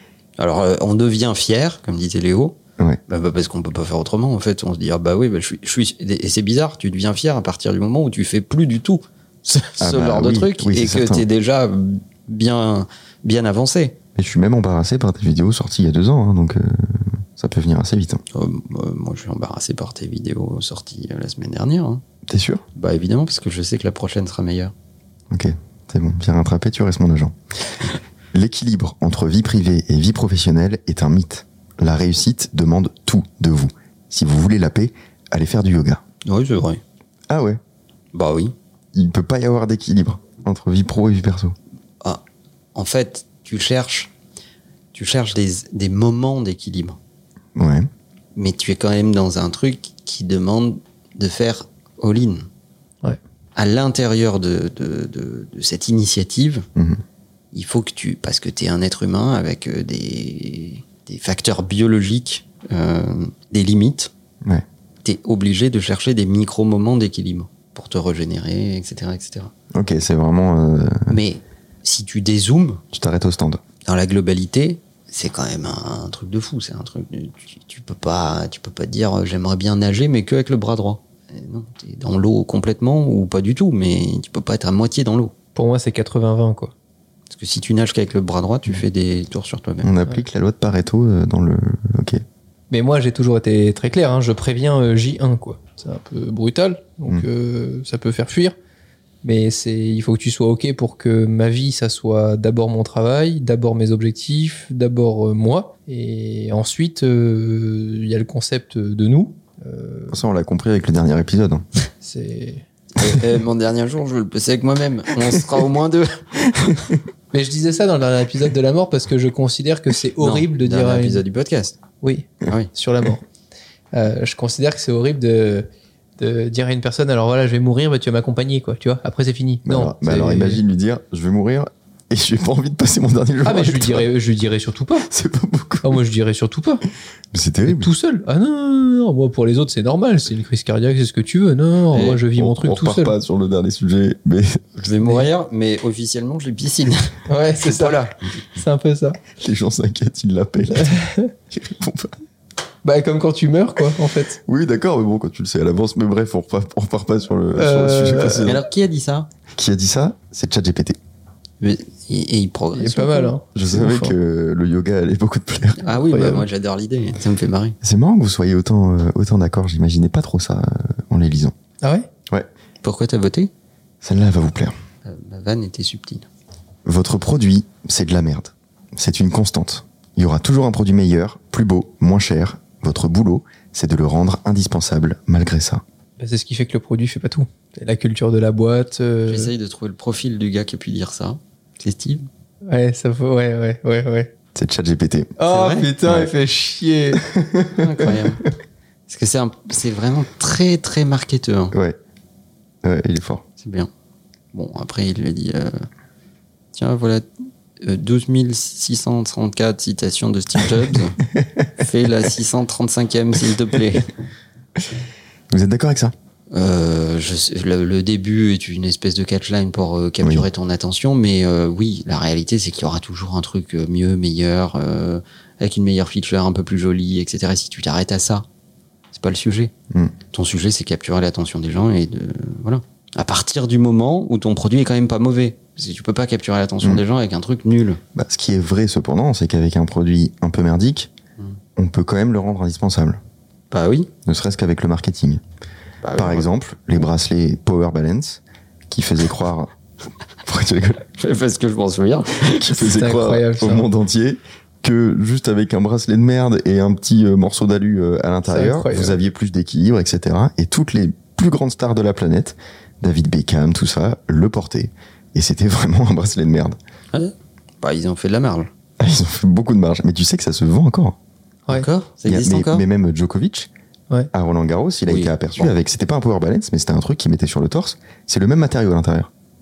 Alors, euh, on devient fier, comme disait Léo. Ouais. Bah, bah, parce qu'on peut pas faire autrement, en fait. On se dit, ah bah oui, bah, je suis, je suis- Et c'est bizarre, tu deviens fier à partir du moment où tu fais plus du tout ce, Ah ce bah genre de oui, truc oui, et c'est que certain. t'es déjà bien, bien avancé. Et je suis même embarrassé par tes vidéos sorties il y a deux ans, hein, donc euh, ça peut venir assez vite. hein. Euh, moi, moi, je suis embarrassé par tes vidéos sorties euh, la semaine dernière. hein. T'es sûr Bah évidemment, parce que je sais que la prochaine sera meilleure. Ok, c'est bon. Viens rattraper, tu restes mon agent. L'équilibre entre vie privée et vie professionnelle est un mythe. La réussite demande tout de vous. Si vous voulez la paix, allez faire du yoga. Oui, c'est vrai. Ah ouais Bah oui. Il ne peut pas y avoir d'équilibre entre vie pro et vie perso. Ah, En fait, tu cherches, tu cherches des, des moments d'équilibre. Ouais. mais tu es quand même dans un truc qui demande de faire all-in. Ouais. À l'intérieur de, de, de- de cette initiative, Mhm. il faut que tu. Parce que tu es un être humain avec euh, des, des facteurs biologiques, euh, des limites. Ouais. Tu es obligé de chercher des micro-moments d'équilibre pour te régénérer, etc. etc. Ok, c'est vraiment. euh, Mais si tu dézoomes, tu t'arrêtes au stand. dans la globalité, c'est quand même un, un truc de fou. C'est un truc, de- tu, tu peux pas, tu peux pas dire euh, j'aimerais bien nager, mais que avec le bras droit. Euh, Non, t'es dans l'eau complètement ou pas du tout, mais tu peux pas être à moitié dans l'eau. Pour moi, c'est 80-20, quoi. Parce que si tu nages qu'avec le bras droit, tu fais des tours sur toi-même. On applique la loi de Pareto euh, dans le. Ok. Mais moi, j'ai toujours été très clair. hein. Je préviens euh, J1, quoi. C'est un peu brutal, donc Mm. euh, ça peut faire fuir. Mais c'est, il faut que tu sois ok pour que ma vie, ça soit d'abord mon travail, d'abord mes objectifs, d'abord euh, moi, et ensuite euh, il y a le concept de nous. Euh, Ça, on l'a compris avec le dernier épisode. hein. c'est. Euh, euh, mon dernier jour, je vais le passer avec moi-même. On sera au moins deux. Mais je disais ça dans le dernier épisode de la mort parce que je considère que c'est horrible Non, de dire dernier à une- épisode du podcast. Oui, Ah oui. sur la mort. Euh, je considère que c'est horrible de, de dire à une personne alors voilà, je vais mourir, bah, tu vas m'accompagner, quoi, tu vois. Après, c'est fini. Mais non. Bah alors, mais c'est- alors imagine lui dire je vais mourir et j'ai pas envie de passer mon dernier jour. Ah, mais je avec lui toi. dirais, je lui dirais surtout pas. C'est pas beaucoup. Ah, moi, je dirais surtout pas. Mais c'est Mais terrible. tout seul. Ah non, non, non, moi, pour les autres, c'est normal. C'est une crise cardiaque, c'est ce que tu veux. Non, non, Et moi, je vis on, mon truc on tout repart seul. pas sur le dernier sujet, mais Je vais mourir, mais officiellement, je les piscine. Ouais, c'est ça. Voilà. C'est un peu ça. les gens s'inquiètent, ils l'appellent. Ils répondent pas. Bah, comme quand tu meurs, quoi, en fait. Oui, d'accord, mais bon, quand tu le sais à l'avance, mais bref, on repart, on repart pas sur le, Euh, sur le sujet Mais précédent. alors, qui a dit ça Qui a dit ça C'est ChatGPT. Mais- Et, et il Il progresse. est pas mal, hein. Ah, Je C'est savais ouf, hein. que le yoga allait beaucoup te plaire. Ah oui, bah, Incroyable. moi j'adore l'idée. Ça me fait marrer. C'est marrant que vous soyez autant, euh, autant d'accord, j'imaginais pas trop ça euh, en les lisant. Ah ouais Pourquoi t'as voté Celle-là elle va vous plaire. Euh, Ma vanne était subtile. Votre produit, c'est de la merde. C'est une constante. Il y aura toujours un produit meilleur, plus beau, moins cher. Votre boulot, c'est de le rendre indispensable malgré ça. Bah, C'est ce qui fait que le produit fait pas tout. C'est la culture de la boîte. euh, J'essaye de trouver le profil du gars qui a pu dire ça. C'est Steve Ouais, ça faut. Ouais, ouais, ouais, ouais. C'est ChatGPT. Oh vrai putain, Ouais. il fait chier. Incroyable. Parce que c'est un- c'est vraiment très très hein. marketeur. Ouais. Ouais, il est fort. C'est bien. Bon, après il lui a dit euh, Tiens, voilà euh, 12 634 citations de Steve Jobs. Fais la 635e, s'il te plaît. Vous êtes d'accord avec ça Euh, je sais- le, le début est une espèce de catchline pour euh, capturer ton attention, mais euh, oui, la réalité, c'est qu'il y aura toujours un truc euh, mieux, meilleur, euh, avec une meilleure feature, un peu plus jolie, etc. Si tu t'arrêtes à ça, c'est pas le sujet. Mm. Ton sujet, c'est capturer l'attention des gens et de voilà. À partir du moment où ton produit est quand même pas mauvais, parce que tu peux pas capturer l'attention Mm. des gens avec un truc nul. Bah, Ce qui est vrai cependant, c'est qu'avec un produit un peu merdique, Mm. on peut quand même le rendre indispensable, Bah oui. ne serait-ce qu'avec le marketing. Bah, Par oui. exemple, les bracelets Power Balance, qui faisaient croire, Pourquoi tu rigoles parce que je m'en souviens. qui faisait C'est croire incroyable, au ça. monde entier que juste avec un bracelet de merde et un petit euh, morceau d'alu euh, à l'intérieur, incroyable. vous aviez plus d'équilibre, etc. Et toutes les plus grandes stars de la planète, David Beckham, tout ça, le portaient. Et c'était vraiment un bracelet de merde. Bah ils ont fait de la merle. Ils ont fait beaucoup de marge. Mais tu sais que ça se vend encore. Ouais. Encore Ça Il y a- existe mais, encore mais même Djokovic, Ouais. à Roland Garros, il a Oui, été aperçu bon. avec. C'était pas un power balance, mais c'était un truc qu'il mettait sur le torse. C'est le même matériau à l'intériaut.